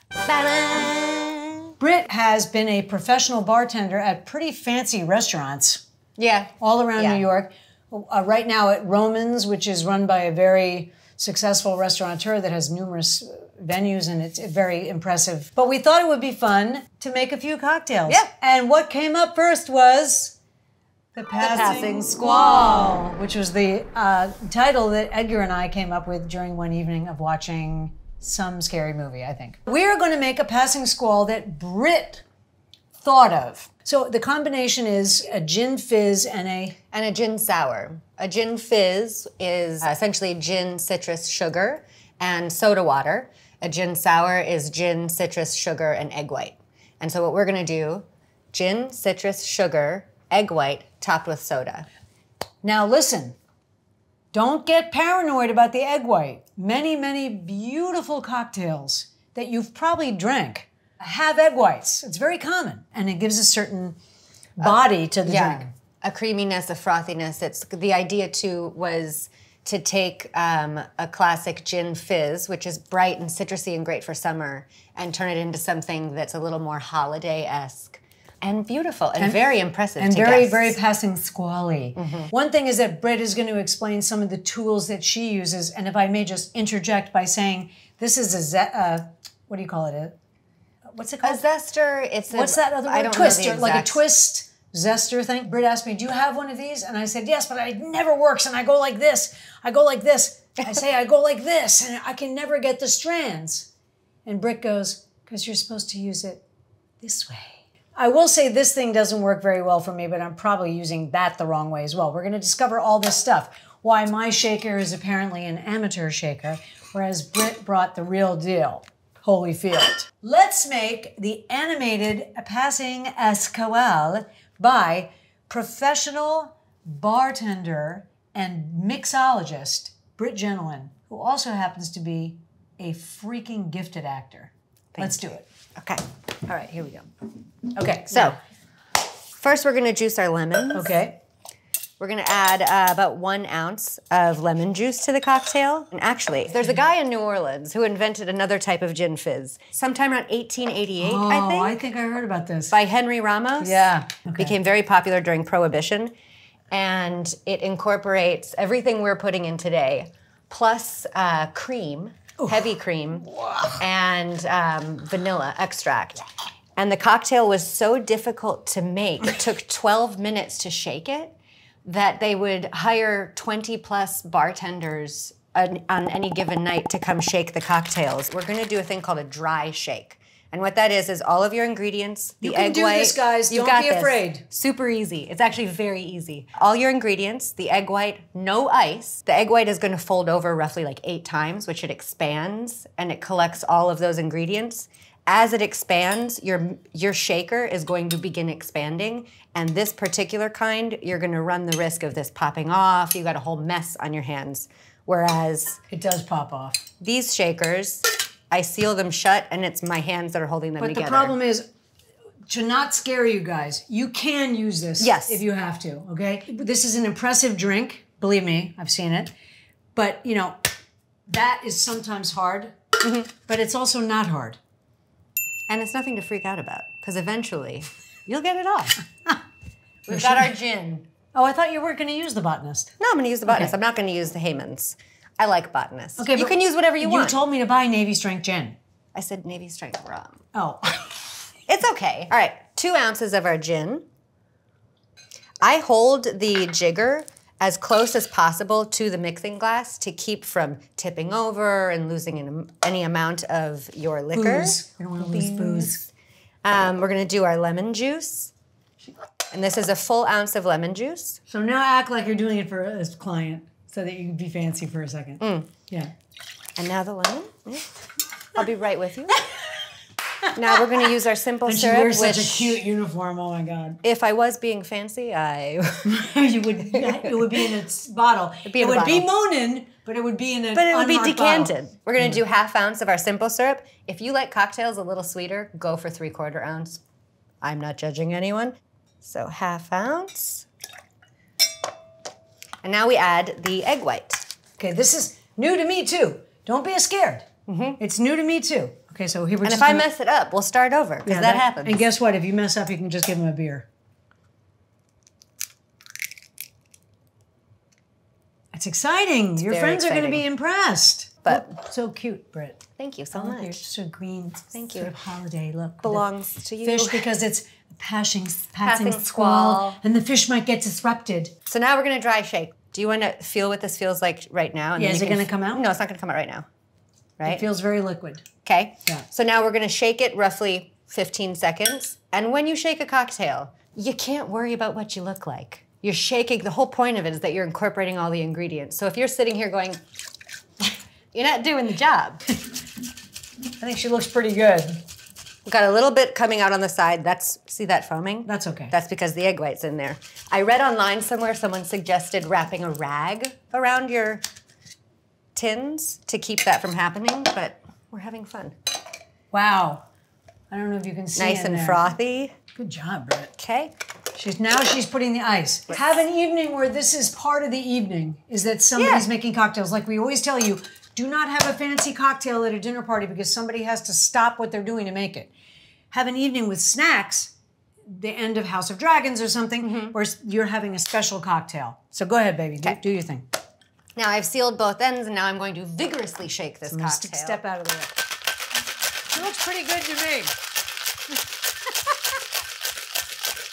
Britt has been a professional bartender at pretty fancy restaurants Yeah. all around Yeah. New York. Uh, right now at Romans, which is run by a very successful restaurateur that has numerous uh, venues and it's very impressive. But we thought it would be fun to make a few cocktails. Yeah. And what came up first was the Passing, Passing Squall, which was the uh, title that Edgar and I came up with during one evening of watching some scary movie, I think. We're going to make a Passing Squall that Britt thought of. So the combination is a gin fizz and a And a gin sour. A gin fizz is essentially gin, citrus, sugar, and soda water. A gin sour is gin, citrus, sugar, and egg white. And so what we're gonna do, gin, citrus, sugar, egg white, topped with soda. Now listen, don't get paranoid about the egg white. Many, many beautiful cocktails that you've probably drank have egg whites. It's very common, and it gives a certain body to the drink. A creaminess, a frothiness. It's the idea too was to take um, a classic gin fizz, which is bright and citrusy and great for summer, and turn it into something that's a little more holiday esque and beautiful and, very impressive. And very, guests. very passing squally. Mm-hmm. One thing is that Britt is going to explain some of the tools that she uses, and if I may just interject by saying, this is a, uh, what do you call it? A, what's it A called? zester. It's a, What's that other word? I don't twist, like a twist zester thing. Britt asked me, "Do you have one of these?" And I said, "Yes, but it never works." And I go like this. I go like this. I say I go like this, and I can never get the strands. And Britt goes, "Because you're supposed to use it this way." I will say this thing doesn't work very well for me, but I'm probably using that the wrong way as well. We're going to discover all this stuff. Why my shaker is apparently an amateur shaker, whereas Britt brought the real deal. Holyfield. Let's make the animated Passing Squall by professional bartender and mixologist Britt Gentleman, who also happens to be a freaking gifted actor. Let's do it. Okay. All right, here we go. Okay, So first, we're gonna juice our lemons. okay. We're gonna add uh, about one ounce of lemon juice to the cocktail. And actually, there's a guy in New Orleans who invented another type of gin fizz, sometime around 1888, Oh, I think, I think I heard about this. by Henry Ramos. yeah. Okay. became very popular during Prohibition, and it incorporates everything we're putting in today, plus uh, cream, heavy cream, and um, vanilla extract. And the cocktail was so difficult to make; it took 12 minutes to shake it. That they would hire 20 plus bartenders on, on any given night to come shake the cocktails. We're going to do a thing called a dry shake. And what that is is all of your ingredients, the You can egg do white. this, guys. You've Don't got be this. afraid. Super easy. It's actually very easy. All your ingredients, the egg white, no ice. The egg white is going to fold over roughly like eight times, which it expands and it collects all of those ingredients. As it expands, your your shaker is going to begin expanding, and this particular kind, you're going to run the risk of this popping off. You got a whole mess on your hands. Whereas It does pop off. these shakers, I seal them shut, and it's my hands that are holding them But together. the problem is, to not scare you guys, you can use this Yes. if you have to, okay? This is an impressive drink. Believe me, I've seen it. But, you know, that is sometimes hard, Mm-hmm. but it's also not hard. And it's nothing to freak out about because eventually you'll get it off. We've got our gin. Oh, I thought you weren't going to use the botanist. No, I'm going to use the botanist. Okay. I'm not going to use the Hayman's. I like botanists. Okay, you can use whatever you, You want. You told me to buy Navy strength gin. I said Navy strength rum. Oh, It's okay. All right, two ounces of our gin. I hold the jigger as close as possible to the mixing glass to keep from tipping over and losing an, any amount of your liquor. booze. We don't want to lose booze. Um, we're going to do our lemon juice. And this is a full ounce of lemon juice. So now act like you're doing it for a client so that you can be fancy for a second. Mm. Yeah. And now the lemon. Mm. I'll be right with you. now we're going to use our simple And syrup, wears which, such a cute uniform. Oh my God. if I was being fancy, I you would. It would be in a bottle. be in it would be bottle. Monin, but it would be in a. but it would be decanted. bottle. We're going to do half ounce of our simple syrup. If you like cocktails a little sweeter, go for three quarter ounce. I'm not judging anyone. So half ounce. And now we add the egg white. Okay, this is New to me too. Don't be scared. Mm-hmm. It's new to me too. Okay, so here we're And if I mess it up, we'll start over because Yeah, that, happens. And guess what? If you mess up, you can just give him a beer. It's exciting. Your very friends are going to be impressed. But- so cute, Britt. Thank you so oh, much. you're much. just a green Thank you. sort of holiday look. Belongs to you. Fish because it's passing, passing, Passing squall, squall. and the fish might get disrupted. So now we're gonna dry shake. Do you want to feel what this feels like right now? And Yeah, is it gonna f- come out? No, it's not gonna come out right now. Right? It feels very liquid. Okay. Yeah. So now we're gonna shake it roughly 15 seconds. And when you shake a cocktail, you can't worry about what you look like. You're shaking. The whole point of it is that you're incorporating all the ingredients. So if you're sitting here going, you're not doing the job. I think she looks pretty good. We've got a little bit coming out on the side. That's see that foaming? That's okay. That's because the egg white's in there. I read online somewhere someone suggested wrapping a rag around your tins to keep that from happening, but we're having fun. wow. I don't know if you can see Nice and there. frothy. Good job, Britt. Okay. She's now she's putting the ice. Have an evening where this is part of the evening. Is that somebody's Yeah. making cocktails? Like we always tell you, do not have a fancy cocktail at a dinner party because somebody has to stop what they're doing to make it. Have an evening with snacks, the end of House of Dragons or something, Mm-hmm. where you're having a special cocktail. So go ahead, baby. Do, do your thing. Now I've sealed both ends and now I'm going to vigorously shake this I'm cocktail. step out of the way. She looks pretty good to me.